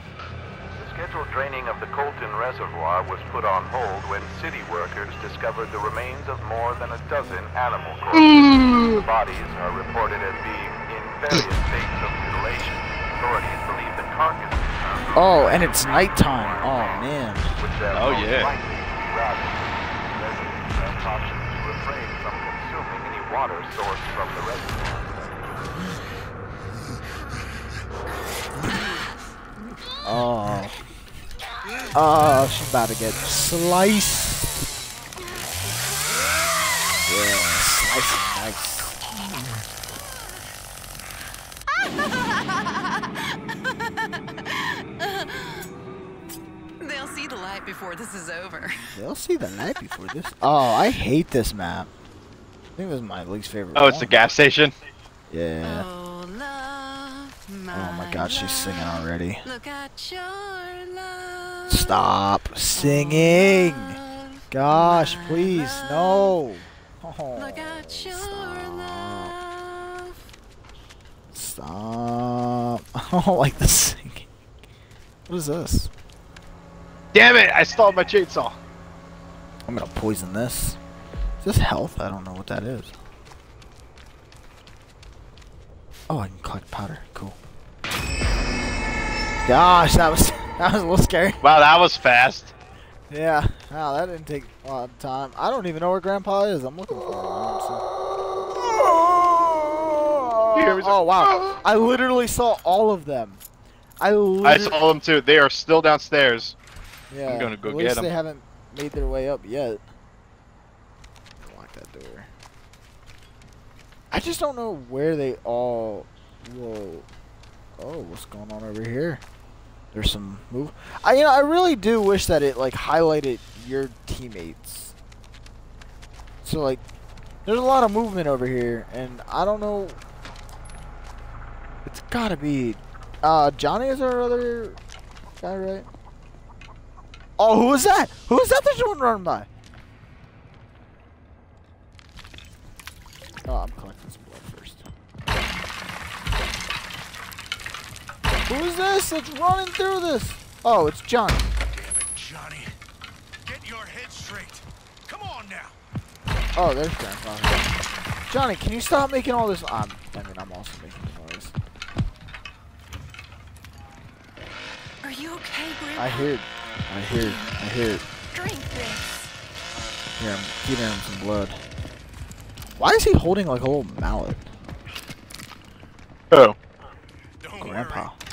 The scheduled draining of the Colton Reservoir was put on hold when city workers discovered the remains of more than a dozen animal corpses. the bodies are reported as being in various mm. states of mutilation. Authorities believe the carcasses are Oh, and it's nighttime. Oh man. Oh, yeah. likely to be ravaged. Residents are cautioned to refrain from consuming any water sourced from the reservoir. Oh. Oh, she's about to get sliced. Yeah, slice it nice. They'll see the light before this is over. They'll see the light before this. Oh, I hate this map. I think it was my least favorite. Oh, it's the gas station. Yeah. Oh, love, Oh my God, she's singing already. Look at your love. Stop singing. Gosh, please, no. Oh, Look at your stop. Stop. I don't like the singing. What is this? Damn it! I stalled my chainsaw. I'm gonna poison this. Is this health? I don't know what that is. Oh, I can collect powder. Cool. Gosh, that was that was a little scary. Wow, that was fast. Yeah, Wow, that didn't take a lot of time. I don't even know where Grandpa is. I'm looking for him. Here, he's Oh wow! I literally saw all of them. I I saw them too. They are still downstairs. Yeah. I'm gonna go at get least 'em. they haven't made their way up yet. Lock that door. I just don't know where they all. Whoa. Oh, what's going on over here? There's some move. I you know I really do wish that it like highlighted your teammates. So like, there's a lot of movement over here, and I don't know. It's gotta be, uh, Johnny is our other guy, right? Oh, who is that? Who is that you went running by? Oh, I'm Who is this that's running through this? Oh, it's Johnny. Damn it, Johnny. Get your head straight. Come on now. Oh, there's Grandpa. Johnny, can you stop making all this? I'm, I mean, I'm also making noise. Are you okay, Grandpa? I hear, I hear, I hear, Drink this. hear him giving him some blood. Why is he holding like a little mallet? Oh. Don't Grandpa. worry.